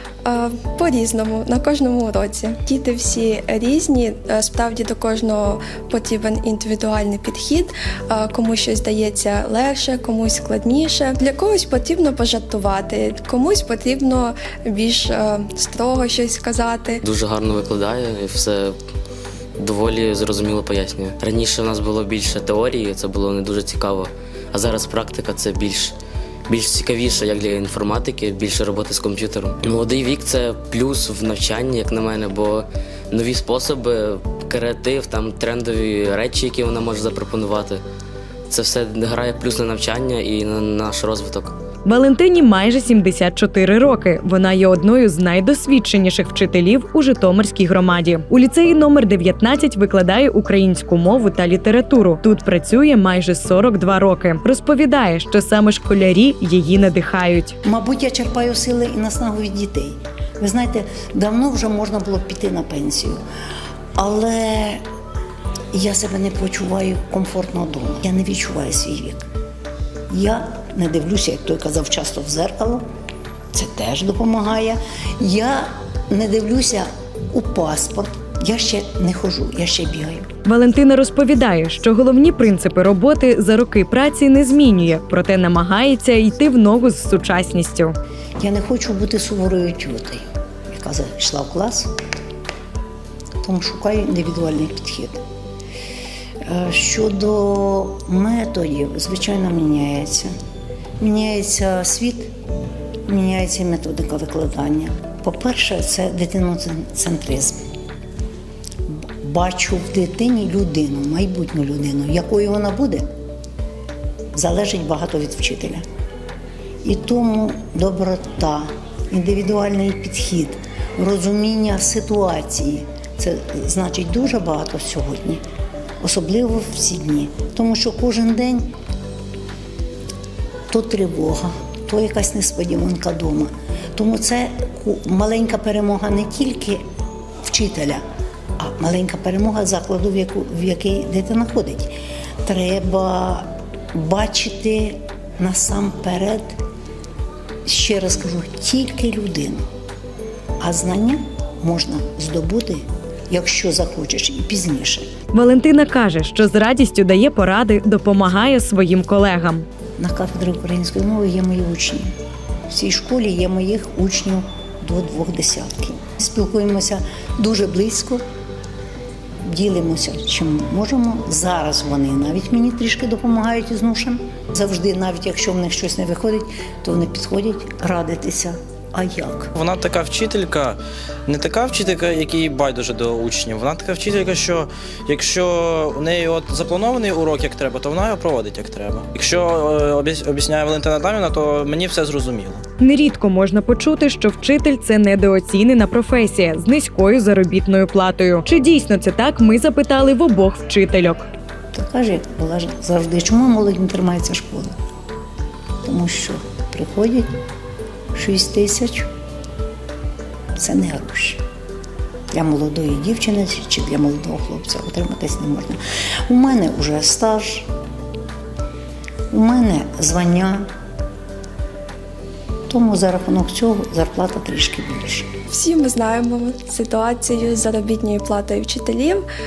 Е, По-різному на кожному уроці. Діти всі різні. е, Справді до кожного потрібен індивідуальний підхід. Е, Комусь щось дається легше, комусь складніше. Для когось потрібно пожартувати, комусь потрібно більш строго щось сказати. Дуже гарно викладає і все доволі зрозуміло пояснює. Раніше в нас було більше теорії, це було не дуже цікаво. А зараз практика це більш, більш цікавіше, як для інформатики, більше роботи з комп'ютером. Молодий вік це плюс в навчанні, як на мене, бо нові способи, креатив, там трендові речі, які вона може запропонувати. Це все грає плюс на навчання і на наш розвиток. Валентині майже 74 роки. Вона є одною з найдосвідченіших вчителів у Житомирській громаді. У ліцеї номер 19 викладає українську мову та літературу. Тут працює майже 42 роки. Розповідає, що саме школярі її надихають. Мабуть, я черпаю сили і наснагу від дітей. Ви знаєте, давно вже можна було піти на пенсію, але я себе не почуваю комфортно вдома. Я не відчуваю свій вік. Я не дивлюся, як той казав, часто в зеркало. Це теж допомагає. Я не дивлюся у паспорт. Я ще не хожу, я ще бігаю. Валентина розповідає, що головні принципи роботи за роки праці не змінює, проте намагається йти в ногу з сучасністю. Я не хочу бути суворою тютею, яка зайшла в клас, тому шукаю індивідуальний підхід. Е, Щодо методів, звичайно, міняється. Міняється світ, міняється методика викладання. По-перше, це дитиноцентризм. Бачу в дитині людину, майбутню людину. Якою вона буде, залежить багато від вчителя. І тому доброта, індивідуальний підхід, розуміння ситуації це значить дуже багато сьогодні, особливо в ці дні. Тому що кожен день то тривога, то якась несподіванка вдома. Тому це маленька перемога не тільки вчителя, а маленька перемога закладу, в, яку, в який дитина ходить. Треба бачити насамперед, ще раз кажу, тільки людину. А знання можна здобути, якщо захочеш, і пізніше. Валентина каже, що з радістю дає поради, допомагає своїм колегам. На кафедрі української мови є мої учні. В цій школі є моїх учнів до двох десятків. Спілкуємося дуже близько, ділимося чим можемо. Зараз вони навіть мені трішки допомагають із нушем. Завжди, навіть якщо в них щось не виходить, то вони підходять радитися. А як? Вона така вчителька, не така вчителька, якій байдуже до учнів. Вона така вчителька, що якщо у неї от запланований урок як треба, то вона його проводить як треба. Якщо е, об'ясняє Валентина Дамівна, то мені все зрозуміло. Нерідко можна почути, що вчитель це недооцінена професія з низькою заробітною платою. Чи дійсно це так? Ми запитали в обох вчительок. То каже, як була ж завжди, чому молодь не тримається школи? Тому що приходять 6 тисяч це не гроші. Для молодої дівчини чи для молодого хлопця отриматись не можна. У мене вже стаж, у мене звання, тому за рахунок цього зарплата трішки більша. Всі ми знаємо ситуацію з заробітною платою вчителів.